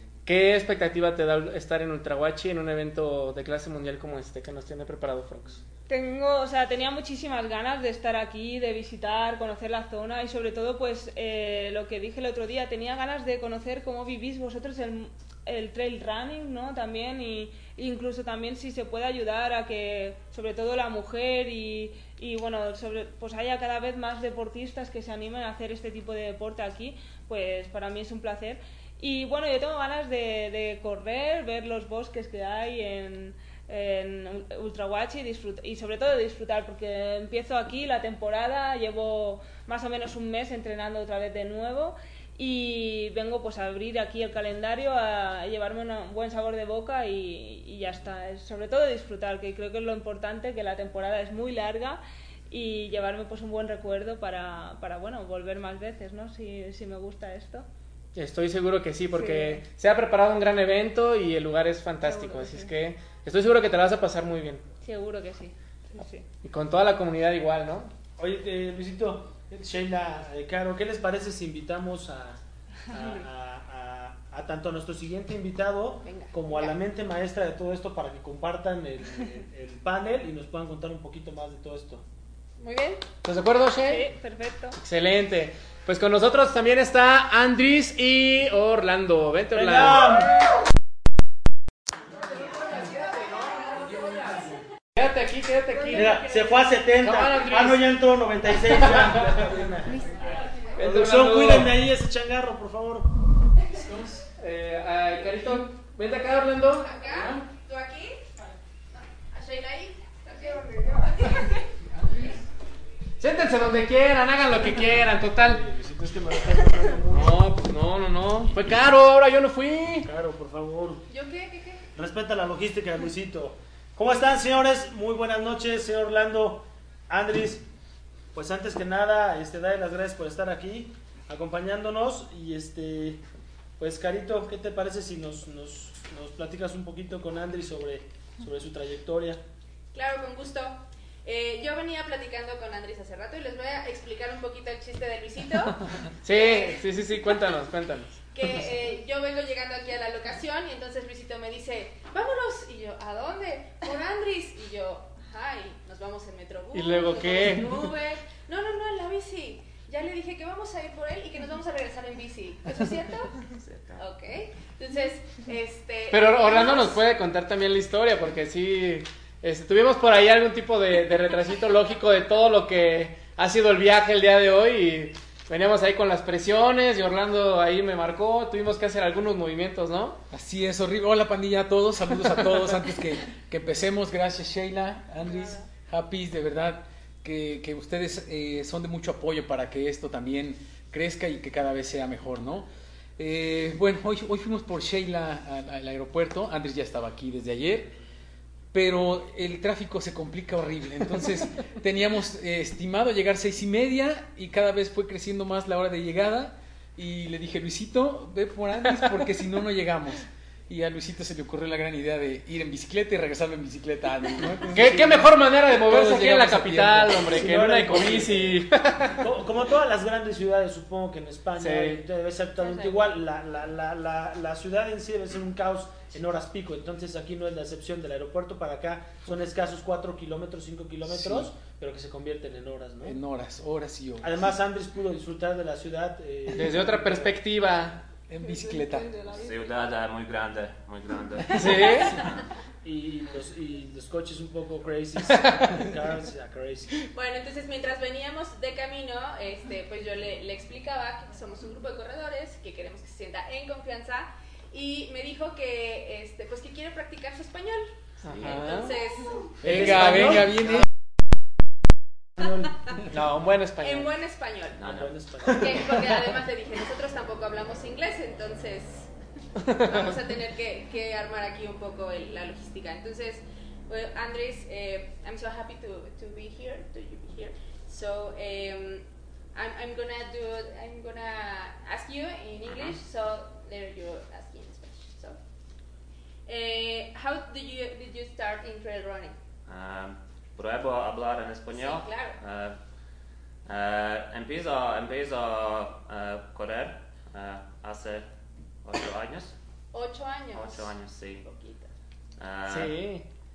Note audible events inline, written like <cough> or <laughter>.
¿Qué expectativa te da estar en Ultrahuachi en un evento de clase mundial como este que nos tiene preparado Frogs? Tengo, o sea, tenía muchísimas ganas de estar aquí, de visitar, conocer la zona y sobre todo, pues, eh, lo que dije el otro día, tenía ganas de conocer cómo vivís vosotros el, el trail running, ¿no? También y incluso también si se puede ayudar a que, sobre todo la mujer y, y bueno, sobre, pues haya cada vez más deportistas que se animen a hacer este tipo de deporte aquí, pues para mí es un placer. Y bueno, yo tengo ganas de, correr, ver los bosques que hay en, en Ultrahuachi y, y sobre todo disfrutar porque empiezo aquí la temporada, llevo más o menos un mes entrenando otra vez de nuevo y vengo pues a abrir aquí el calendario, a, llevarme un buen sabor de boca y, y ya está. Es sobre todo disfrutar, que creo que es lo importante, que la temporada es muy larga y llevarme pues un buen recuerdo para, para bueno, volver más veces, ¿no? Si, si me gusta esto. Estoy seguro que sí, porque se ha preparado un gran evento y el lugar es fantástico. Así sí. es que estoy seguro que te la vas a pasar muy bien. Seguro que sí. sí, sí. Y con toda la comunidad igual, ¿no? Oye, eh, Luisito, Sheila, eh, Caro, ¿qué les parece si invitamos a, a, <laughs> a- a- a tanto a nuestro siguiente invitado Venga, como a la mente maestra de todo esto para que compartan el, el- el panel y nos puedan contar un poquito más de todo esto? Muy bien. ¿Estás de acuerdo, Shay? Sí, perfecto. Excelente. Pues con nosotros también está Andris y Orlando. Vente, Orlando. Quédate aquí, quédate aquí. Mira, se fue a 70. Come on, Andrés. Ah, no, ya entró 96. Ya. Producción, cuídenme ahí ese changarro, por favor. Eh, ay, Carito, vente acá, Orlando. Acá, tú aquí. A Sheila ahí. Siéntense donde quieran, hagan lo que quieran, total. Luisito, es que me lo estás mandando mucho. No, pues no, no, no. Fue caro, ahora yo no fui. Claro, por favor. ¿Yo qué? ¿Qué? ¿Qué? Respeta la logística de Luisito. ¿Cómo están, señores? Muy buenas noches, señor Orlando, Andris. Pues antes que nada, este, darle las gracias por estar aquí, acompañándonos. Y este, pues Carito, ¿qué te parece si nos, nos, nos platicas un poquito con Andris sobre, sobre su trayectoria? Claro, con gusto. Eh, yo venía platicando con Andrés hace rato y les voy a explicar un poquito el chiste de Luisito. <laughs> Sí, sí, sí, sí, cuéntanos, cuéntanos. que eh, yo vengo llegando aquí a la locación y entonces Luisito me dice, vámonos. Y yo, ¿a dónde? Por Andris. Y yo, ay, nos vamos en Metrobús. ¿Y luego qué? en Uber. No, no, no, en la bici. Ya le dije que vamos a ir por él y que nos vamos a regresar en bici. ¿Eso es cierto? <laughs> Ok. Entonces, este... Pero Orlando nos puede contar también la historia, porque sí, este, tuvimos por ahí algún tipo de, de retrasito lógico de todo lo que ha sido el viaje el día de hoy y veníamos ahí con las presiones y Orlando ahí me marcó, tuvimos que hacer algunos movimientos, ¿no? Así es, horrible. Hola pandilla a todos, saludos a todos. Antes que, que empecemos, gracias Sheila, Andris, Happy, de verdad que, que ustedes eh, son de mucho apoyo para que esto también crezca y que cada vez sea mejor, ¿no? Eh, bueno, hoy, hoy fuimos por Sheila al, al aeropuerto, Andris ya estaba aquí desde ayer, pero el tráfico se complica horrible. Entonces <laughs> teníamos eh, estimado llegar seis y media y cada vez fue creciendo más la hora de llegada. Y le dije, Luisito, ve por Andrés porque si no, no llegamos. Y a Luisito se le ocurrió la gran idea de ir en bicicleta y regresarme en bicicleta ¿no? <laughs> Entonces, ¿Qué, qué mejor manera de moverse aquí en la capital, hombre, Sí, que en no, una no, ecobici. Co- <laughs> Como todas las grandes ciudades, supongo que en España Sí. debe ser totalmente Exacto. igual. La, la, la, la, la ciudad en sí debe ser un caos en horas pico. Entonces aquí no es la excepción del aeropuerto para acá. Son escasos 4 kilómetros, 5 kilómetros, Sí. pero que se convierten en horas, ¿no? En horas, horas y horas. Además, Andrés pudo disfrutar de la ciudad. eh, Desde otra perspectiva. En bicicleta. Ciudad muy grande, muy grande. ¿Sí? Y los, y los coches un poco crazy. <laughs> Crazy. Bueno, entonces mientras veníamos de camino, este, pues yo le, le explicaba que somos un grupo de corredores, que queremos que se sienta en confianza y me dijo que, este, pues que quiere practicar su español. Ajá. Entonces, Venga, español? venga, viene. No, un buen en español. buen español. No, no. Buen español. Porque, porque además le dije, nosotros tampoco hablamos inglés, entonces vamos a tener que, que armar aquí un poco el- la logística. Entonces, well, Andres, eh, I'm so happy to, to be here, to you be here. So, um, I'm, I'm gonna do, I'm gonna ask you in English, so there you ask in Spanish. So, eh, how did you did you start in trail running? Ah, pruebo a hablar en español. Sí, claro. Ah, ah, empiezo, empiezo a correr ah, hace ocho años. Ocho años. Ocho años, sí. Poquito. Sí,